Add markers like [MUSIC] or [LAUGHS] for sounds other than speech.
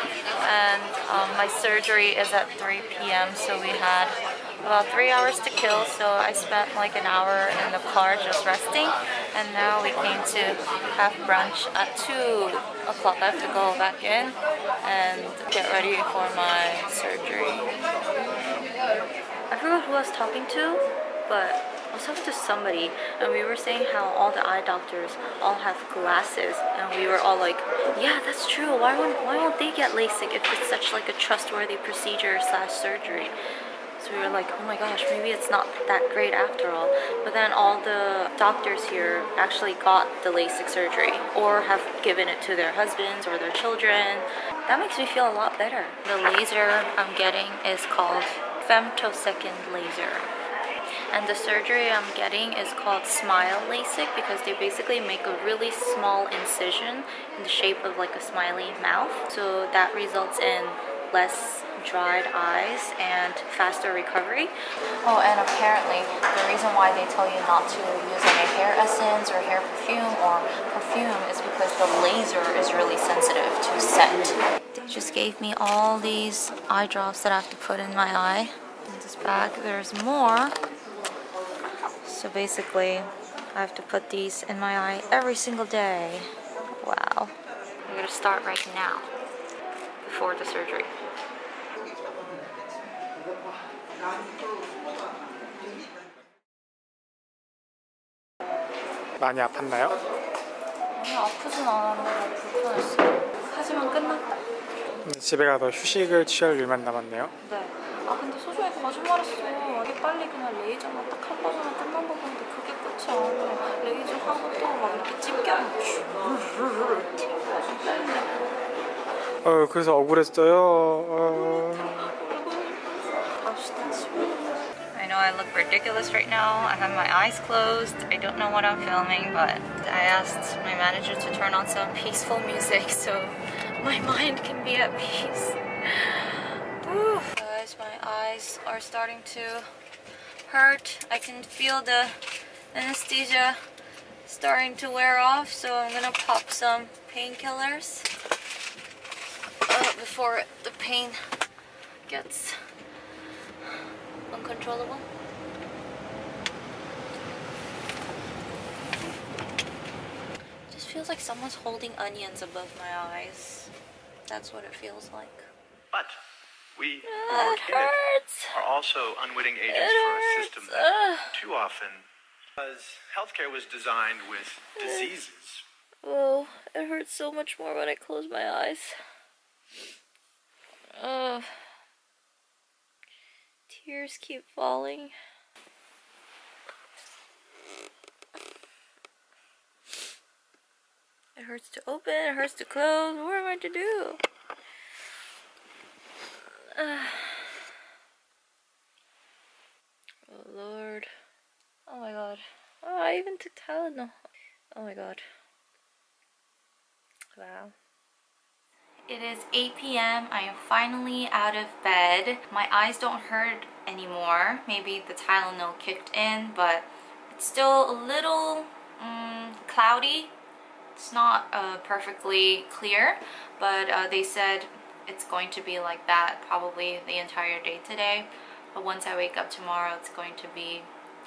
and um, my surgery is at 3 p.m. so we had about three hours to kill, so I spent like an hour in the car just resting. And now we came to have brunch at 2 o'clock. I have to go back in and get ready for my surgery. I forgot who I was talking to, but I was talking to somebody and we were saying how all the eye doctors all have glasses and we were all like, yeah, that's true. Why won't, why won't they get LASIK if it's such like a trustworthy procedure slash surgery? So were like, oh my gosh, maybe it's not that great after all. But then all the doctors here actually got the LASIK surgery or have given it to their husbands or their children. That makes me feel a lot better. The laser I'm getting is called femtosecond laser. And the surgery I'm getting is called Smile LASIK because they basically make a really small incision in the shape of like a smiley mouth. So that results in less dried eyes and faster recovery. Oh, and apparently the reason why they tell you not to use any hair essence or hair perfume or perfume is because the laser is really sensitive to scent. They just gave me all these eye drops that I have to put in my eye. In this bag, there's more. So basically, I have to put these in my eye every single day. Wow. I'm gonna start right now, before the surgery. 많이 아팠나요? 아니, 아프진 않았는데 불편했어. 하지만 끝났다. 음, 집에 가서 휴식을 취할 일만 남았네요. 네. 아 근데 소중이가 거짓말했어. 이게 빨리 그냥 레이저만 딱한 번만 끝난 거 보는데 그게 끝이 아니야. 레이저 하고 또 막 이렇게 찜겨면 어, 그래서 억울했어요. 어... I know I look ridiculous right now. I have my eyes closed. I don't know what I'm filming, but I asked my manager to turn on some peaceful music [LAUGHS] so my mind can be at peace. Guys, my eyes are starting to hurt. I can feel the anesthesia starting to wear off, so I'm gonna pop some painkillers uh, before the pain gets uncontrollable. Just feels like someone's holding onions above my eyes. That's what it feels like. But we it hurts. are also unwitting agents It for a system that too often because healthcare was designed with diseases. Oh, it hurts so much more when I close my eyes. Ugh. Tears keep falling. It hurts to open, it hurts to close. What am I to do? Ugh. [SIGHS] Oh lord. Oh my god. Oh, I even took Tylenol. Oh my god. Wow. It is 8 p.m. I am finally out of bed. My eyes don't hurt anymore. Maybe the Tylenol kicked in, but it's still a little mm, cloudy. It's not uh, perfectly clear, but uh, they said it's going to be like that probably the entire day today. But once I wake up tomorrow, it's going to be